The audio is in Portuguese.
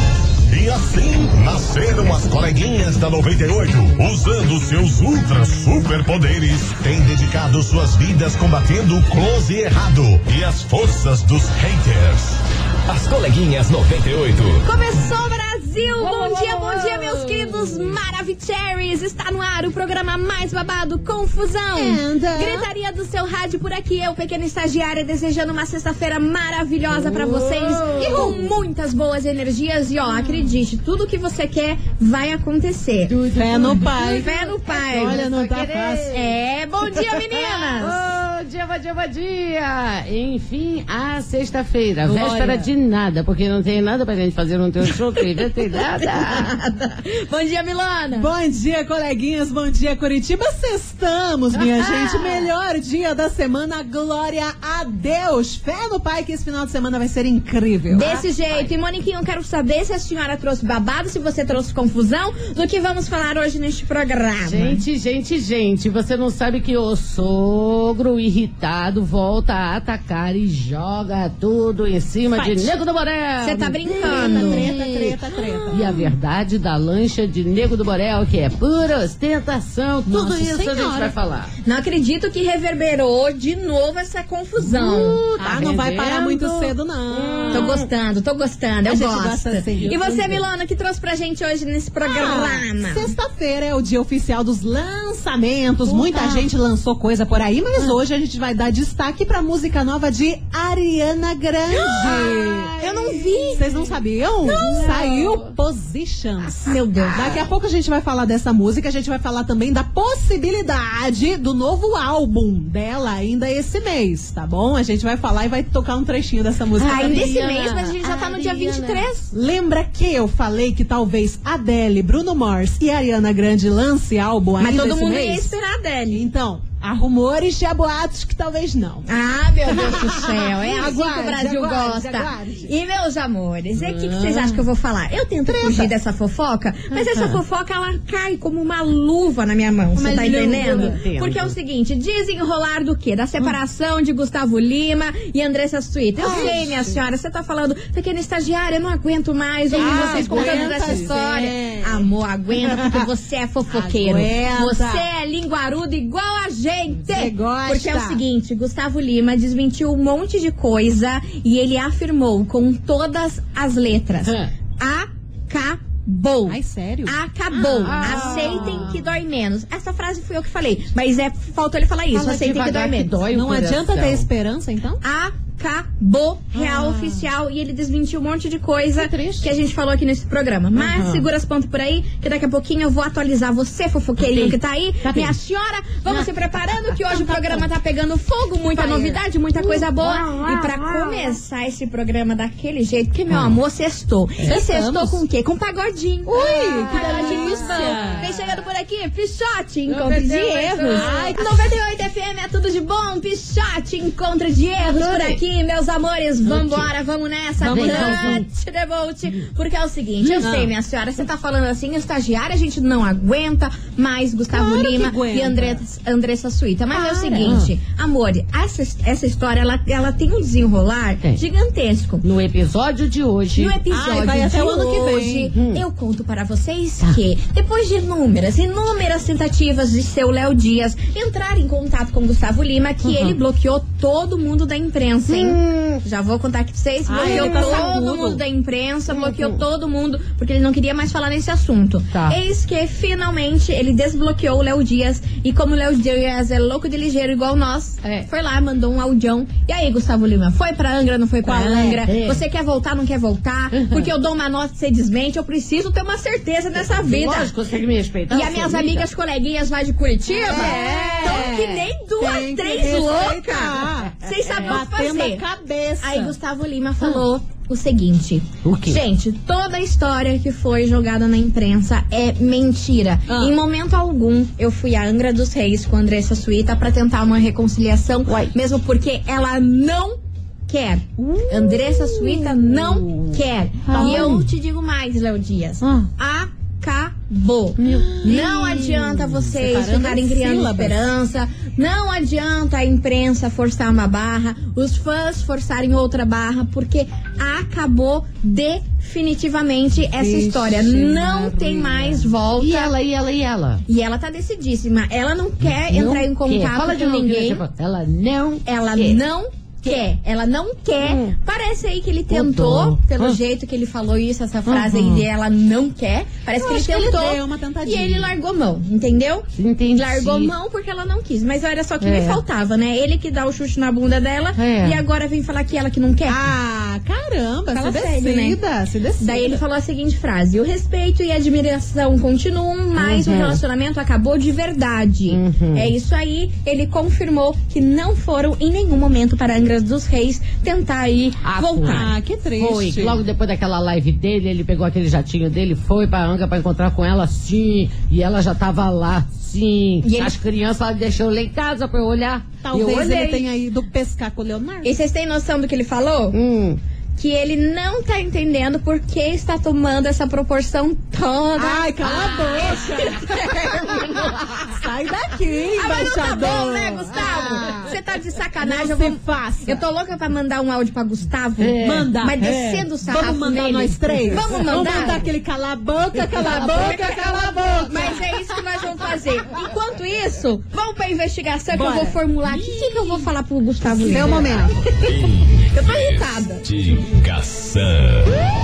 E assim nasceram as coleguinhas da 98, usando seus ultra superpoderes, têm dedicado suas vidas combatendo o close errado e as forças dos haters. As coleguinhas 98. Começou Brasil! Bom dia, bom dia, meus queridos Maravicheries! Está no ar o programa mais babado, Confusão! Gritaria do seu rádio por aqui, eu, pequena estagiária, desejando uma sexta-feira maravilhosa pra vocês e com muitas boas energias. E ó, acredite, tudo que você quer vai acontecer. Fé no pai. Fé no pai. Olha, não tá querer. fácil. É, bom dia, meninas! Bom dia, bom dia, bom dia! Enfim, a sexta-feira, véspera de nada, porque não tem nada pra gente fazer no teu show, não tem nada. bom dia, Milona! Bom dia, coleguinhas. Bom dia, Curitiba. Sextamos, minha gente. Melhor dia da semana. Glória a Deus. Fé no Pai que esse final de semana vai ser incrível. Desse jeito. E, Moniquinho, eu quero saber se a senhora trouxe babado, se você trouxe confusão, do que vamos falar hoje neste programa. Gente, gente, gente, você não sabe que o sogro irritado volta a atacar e joga tudo em cima de Nego do Borel. Você tá brincando. Treta, treta, treta. E a verdade da lancha de Nego do Borel, que é pura ostentação, tudo Nossa isso a gente Senhora. vai falar. Não acredito que reverberou de novo essa confusão. Ah, não vai parar muito cedo, não. Tô gostando, tô gostando, eu A gosto. gosta assim. E você, Milona, que trouxe pra gente hoje nesse programa? Ah, Sexta-feira é o dia oficial dos lançamentos. Muita gente lançou coisa por aí, mas hoje a gente vai dar destaque pra música nova de Ariana Grande. Eu não vi. Vocês não sabiam? Saiu Positions. Meu Deus. Daqui a pouco a gente vai falar dessa música, a gente vai falar também da possibilidade do novo álbum dela ainda esse mês, tá bom? A gente vai falar e vai tocar um trechinho dessa música. Ainda esse mês, mas a gente já tá no dia Ariana. 23. Lembra que eu falei que talvez Adele, Bruno Mars e Ariana Grande lance álbum Mas ainda todo esse mundo ia mês? esperar dele. Então, há rumores e há boatos que talvez não. Ah, meu Deus do céu. É assim que o Brasil aguarde, gosta. aguarde. E, meus amores, o que, que vocês acham que eu vou falar? Eu tento fugir dessa fofoca, mas essa fofoca, ela cai como uma luva na minha mão. Você tá entendendo? Porque é o seguinte, desenrolar do quê? Da separação de Gustavo Lima e Andressa Suíta. Eu sei, minha senhora, você tá falando, pequena estagiária, eu não aguento mais ouvir Ah, vocês contando dessa sim. história. Amor, aguenta, porque você é fofoqueiro. Aguenta. Você é linguarudo igual a gente. Gosta. Porque é o seguinte, Gustavo Lima desmentiu um monte de coisa e ele afirmou com todas as letras. Hã. Acabou. Ai, sério? Acabou. Ah. Aceitem que dói menos. Essa frase fui eu que falei. Mas é, faltou ele falar isso. Fala Aceitem que dói que menos. dói o não adianta ter esperança, então? Acabou. Real Ah. oficial. E ele desmentiu um monte de coisa Que que a gente falou aqui nesse programa. Mas Aham. segura as pontas por aí, que daqui a pouquinho eu vou atualizar você, fofoqueirinho Tá que tá aí. Tá. Minha senhora, vamos Ah. se preparando que hoje o programa tá pegando fogo, muita novidade, muita coisa boa. E pra começar esse programa daquele jeito, que meu amor, sextou. E sextou com o quê? Com pagodinho. Ui, que delícia. Vem chegando por aqui, Pichote, encontro de 98. erros. Ai, 98 FM é tudo de bom, Pichote, encontro de erros por aqui, meus amores. Vambora, vamos nessa. Vamos. Porque é o seguinte, eu sei, minha senhora, você tá falando assim, estagiária, a gente não aguenta mais Gustavo Claro Lima e Andressa, Andressa Suíta. Mas é o Para. seguinte, amor, essa, essa história, ela, ela tem um desenrolar Tem. gigantesco. No episódio de hoje. No episódio Ai, vai até o ano que vem. Hum. eu conto para vocês que, depois de inúmeras, inúmeras tentativas de seu Léo Dias entrar em contato com Gustavo Lima, que ele bloqueou todo mundo da imprensa, hein? Já vou contar aqui pra vocês. Ai, Bloqueou tá todo sacudo. mundo da imprensa, bloqueou todo mundo, porque ele não queria mais falar nesse assunto. Tá. Eis que, finalmente, ele desbloqueou o Léo Dias. E como o Léo Dias é louco de ligeiro igual nós, É. foi lá, mandou um audião. E aí, Gustavo Lima, foi pra Angra, não foi pra Qual é? Angra? É. Você quer voltar, não quer voltar? Porque eu dou uma nota e você desmente. Eu preciso ter uma certeza nessa vida. Lógico, você tem que me respeitar. E as minhas amiga. amigas coleguinhas lá de Curitiba É. estão que nem duas, três loucas. Vocês sabem o que fazer. A cabeça. Aí Gustavo Lima falou o seguinte. O quê? Gente, toda a história que foi jogada na imprensa é mentira. Ah. Em momento algum, eu fui à Angra dos Reis com a Andressa Suíta pra tentar uma reconciliação, Uai. mesmo porque ela não quer. Andressa Suíta não quer. Ai. E eu te digo mais, Léo Dias. Ah. Acabou. Não adianta vocês Separando ficarem criando sílabas. esperança. Não adianta a imprensa forçar uma barra, os fãs forçarem outra barra, porque acabou definitivamente essa Vixe, história. Não Maria. tem mais volta. E ela, e ela, e ela? E ela tá decidíssima. Ela não quer Não entrar em contato com ninguém. Ela não Ela quer. não quer. Ela não quer. Hum. Parece aí que ele tentou, pelo Hum. jeito que ele falou isso, essa frase Uhum. aí de ela não quer. Parece Eu que ele acho que ele tentou. uma tentadinha. e ele largou mão, entendeu? Entendi. Largou mão porque ela não quis. Mas era só que me É. faltava, né? Ele que dá o chute na bunda dela É. e agora vem falar que ela que não quer. Ah, caramba, Fala se sério, né? decida, se decida. Daí ele falou a seguinte frase: O respeito e a admiração continuam, mas Uhum. o relacionamento acabou de verdade. Uhum. É isso aí. Ele confirmou que não foram em nenhum momento para Dos Reis tentar aí Ah, voltar. Ah, que triste. Foi, que logo depois daquela live dele, ele pegou aquele jatinho dele, foi pra Anga pra encontrar com ela, sim. E ela já tava lá, sim. E ele- As crianças ela deixou lá em casa pra eu olhar. eu Talvez olhei. ele tenha ido pescar com o Leonardo. E vocês têm noção do que ele falou? Hum. Que ele não tá entendendo por que está tomando essa proporção toda. Ai, cala a boca. Sai daqui, Ah, mas não tá bom, né, Gustavo? Ah. Você tá de sacanagem. Não eu, vou... faça. eu tô louca pra mandar um áudio pra Gustavo. É. Manda. Mas É. descendo o sarrafo Vamos mandar nele. nós três? Vamos mandar? Vamos mandar aquele cala a boca, cala a boca, cala a boca. Mas é isso que nós vamos fazer. Enquanto isso, vamos pra investigação que Bora. eu vou formular aqui. O que, que eu vou falar pro Gustavo Lima? momento. Eu tô irritada. Investigação.